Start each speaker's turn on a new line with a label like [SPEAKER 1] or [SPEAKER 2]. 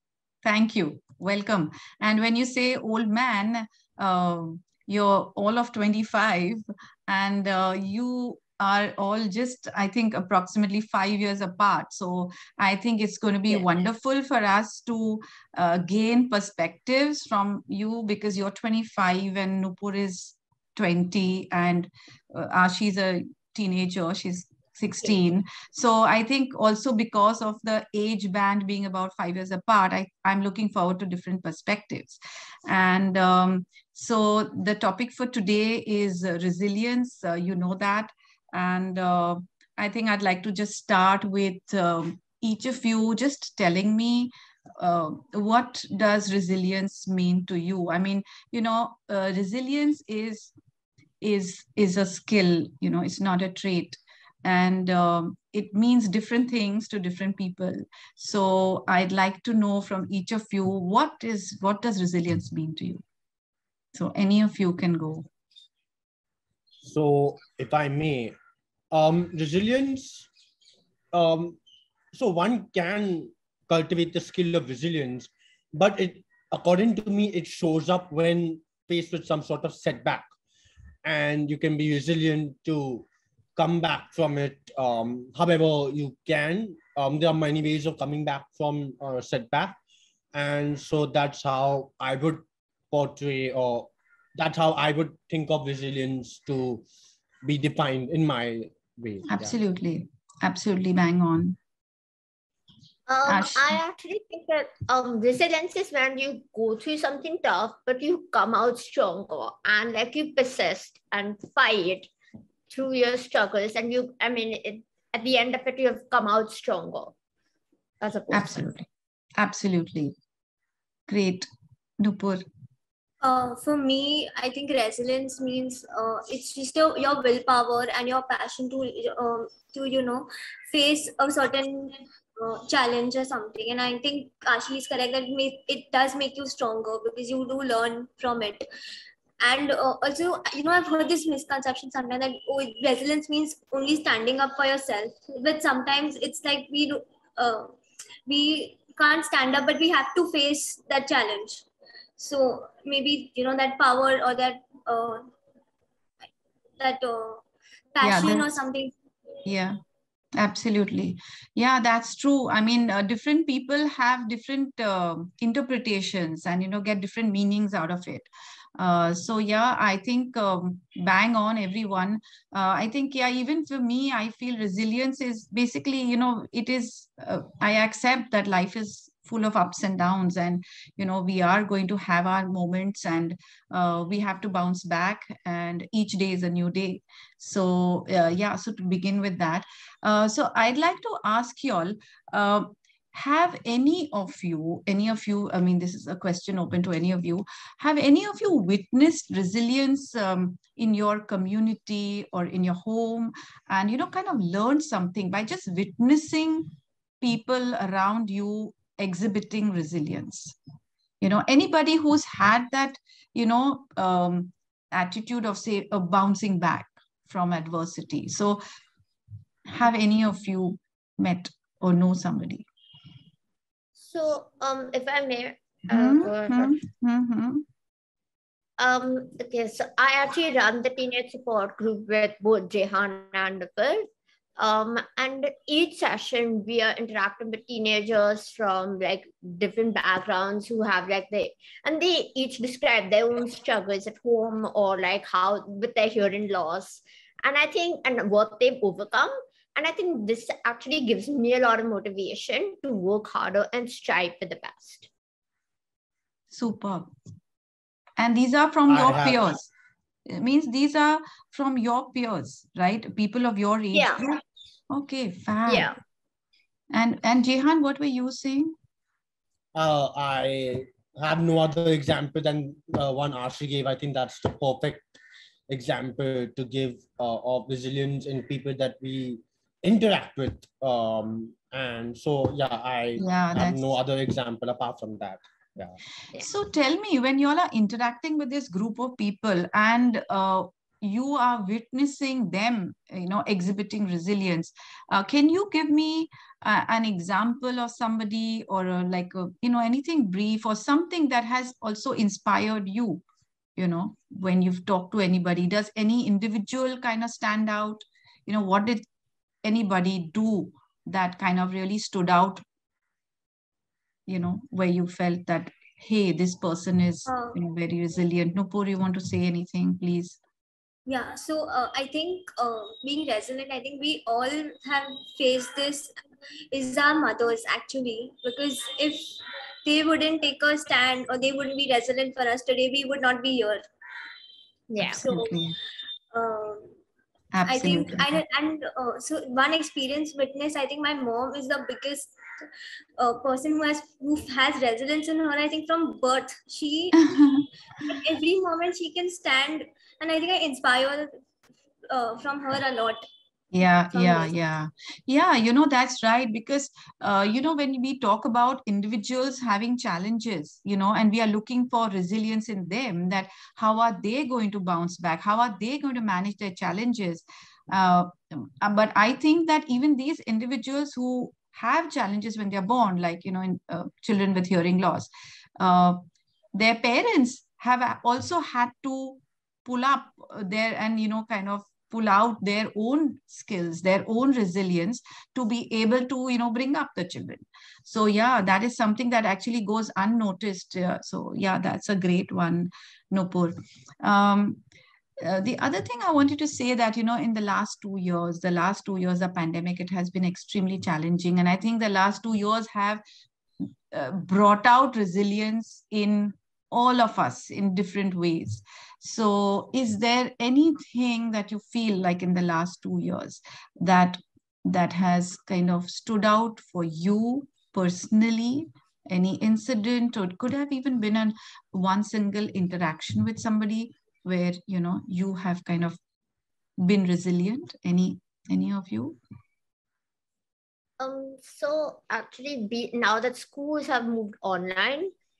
[SPEAKER 1] Thank you. Welcome. And when you say old man, uh, you're all of 25 and uh, you are all just, I think, approximately five years apart. So I think it's going to be
[SPEAKER 2] Yeah.
[SPEAKER 1] wonderful for us to uh, gain perspectives from you because you're 25 and Nupur is 20 and uh, Ashi's a teenager. She's 16. So I think also because of the age band being about five years apart, I, I'm looking forward to different perspectives. And um, so the topic for today is uh, resilience. Uh, you know that. And uh, I think I'd like to just start with um, each of you just telling me uh, what does resilience mean to you? I mean, you know, uh, resilience is is is a skill. You know, it's not a trait and um, it means different things to different people so i'd like to know from each of you what is what does resilience mean to you so any of you can go
[SPEAKER 3] So, if I may, um, resilience. Um, so one can cultivate the skill of resilience, but it, according to me, it shows up when faced with some sort of setback, and you can be resilient to come back from it. Um, however, you can. Um, there are many ways of coming back from a setback, and so that's how I would portray or that's how I would think of resilience to be defined in my way. yeah.
[SPEAKER 1] absolutely absolutely bang on
[SPEAKER 2] Um,
[SPEAKER 1] Ash.
[SPEAKER 2] I actually think that um, resilience is when you go through something tough, but you come out stronger and like you persist and fight through your struggles. And you, I mean, it, at the end of it, you have come out stronger as a
[SPEAKER 1] absolutely absolutely great nupur
[SPEAKER 4] Uh, for me, I think resilience means uh, it's just your, your willpower and your passion to um, to you know face a certain uh, challenge or something. And I think Ashi is correct that it, does make you stronger because you do learn from it. And uh, also, you know, I've heard this misconception sometimes that oh, resilience means only standing up for yourself. But sometimes it's like we uh, we can't stand up, but we have to face that challenge so maybe you know that power or that uh, that uh, passion or
[SPEAKER 1] that-
[SPEAKER 4] something
[SPEAKER 1] Yeah, absolutely. Yeah, that's true. I mean, uh, different people have different uh, interpretations and, you know, get different meanings out of it. Uh, so, yeah, I think um, bang on everyone. Uh, I think, yeah, even for me, I feel resilience is basically, you know, it is, uh, I accept that life is full of ups and downs and you know we are going to have our moments and uh, we have to bounce back and each day is a new day. So uh, yeah so to begin with that uh, so i'd like to ask you all uh, have any of you, any of you, I mean, this is a question open to any of you, have any of you witnessed resilience um, in your community or in your home and, you know, kind of learned something by just witnessing people around you exhibiting resilience? You know, anybody who's had that, you know, um, attitude of, say, of bouncing back from adversity. So have any of you met or know somebody?
[SPEAKER 2] So, um, if I may, uh, mm-hmm. mm-hmm. Um, okay, so I actually run the teenage support group with both Jehan and the Nupur. Um, and each session we are interacting with teenagers from like different backgrounds who have like they and they each describe their own struggles at home or like how with their hearing loss and i think and what they've overcome and I think this actually gives me a lot of motivation to work harder and strive for the best.
[SPEAKER 1] Super. And these are from I your have... peers. It means these are from your peers, right? People of your age.
[SPEAKER 2] Yeah.
[SPEAKER 1] Okay, fine.
[SPEAKER 2] Yeah.
[SPEAKER 1] And and Jehan, what were you saying?
[SPEAKER 3] Uh, I have no other example than uh, one Ashi gave. I think that's the perfect example to give uh, of resilience in people that we interact with um and so yeah i yeah, have no other example apart from that yeah.
[SPEAKER 1] So tell me when you all are interacting with this group of people and uh, you are witnessing them you know exhibiting resilience uh, can you give me uh, an example of somebody or uh, like a, you know anything brief or something that has also inspired you you know when you've talked to anybody? Does any individual kind of stand out? You know what did anybody do that kind of really stood out you know where you felt that hey this person is uh, you know, very resilient nupur you want to say anything please
[SPEAKER 4] yeah so uh, i think uh, being resilient i think we all have faced this is our mothers actually because if they wouldn't take a stand or they wouldn't be resilient for us today we would not be here
[SPEAKER 2] yeah
[SPEAKER 4] Absolutely. so um, Absolutely. I think, and, and uh, so one experience witness, I think my mom is the biggest uh, person who has who has resilience in her. I think from birth, she every moment she can stand, and I think I inspire uh, from her a lot.
[SPEAKER 1] Yeah yeah yeah. Yeah you know that's right because uh, you know when we talk about individuals having challenges you know and we are looking for resilience in them that how are they going to bounce back? How are they going to manage their challenges? Uh but i think that even these individuals who have challenges when they're born like you know in uh, children with hearing loss. Uh, their parents have also had to pull up their and you know kind of pull out their own skills their own resilience to be able to you know bring up the children. So yeah that is something that actually goes unnoticed uh, so yeah that's a great one nupur. Um, uh, the other thing I wanted to say that, you know, in the last two years, the last two years of pandemic, it has been extremely challenging. And I think the last two years have uh, brought out resilience in all of us in different ways. So, is there anything that you feel like in the last two years that that has kind of stood out for you personally? Any incident, or it could have even been an one single interaction with somebody where you know you have kind of been resilient. Any any of you?
[SPEAKER 2] Um. So actually, be, now that schools have moved online,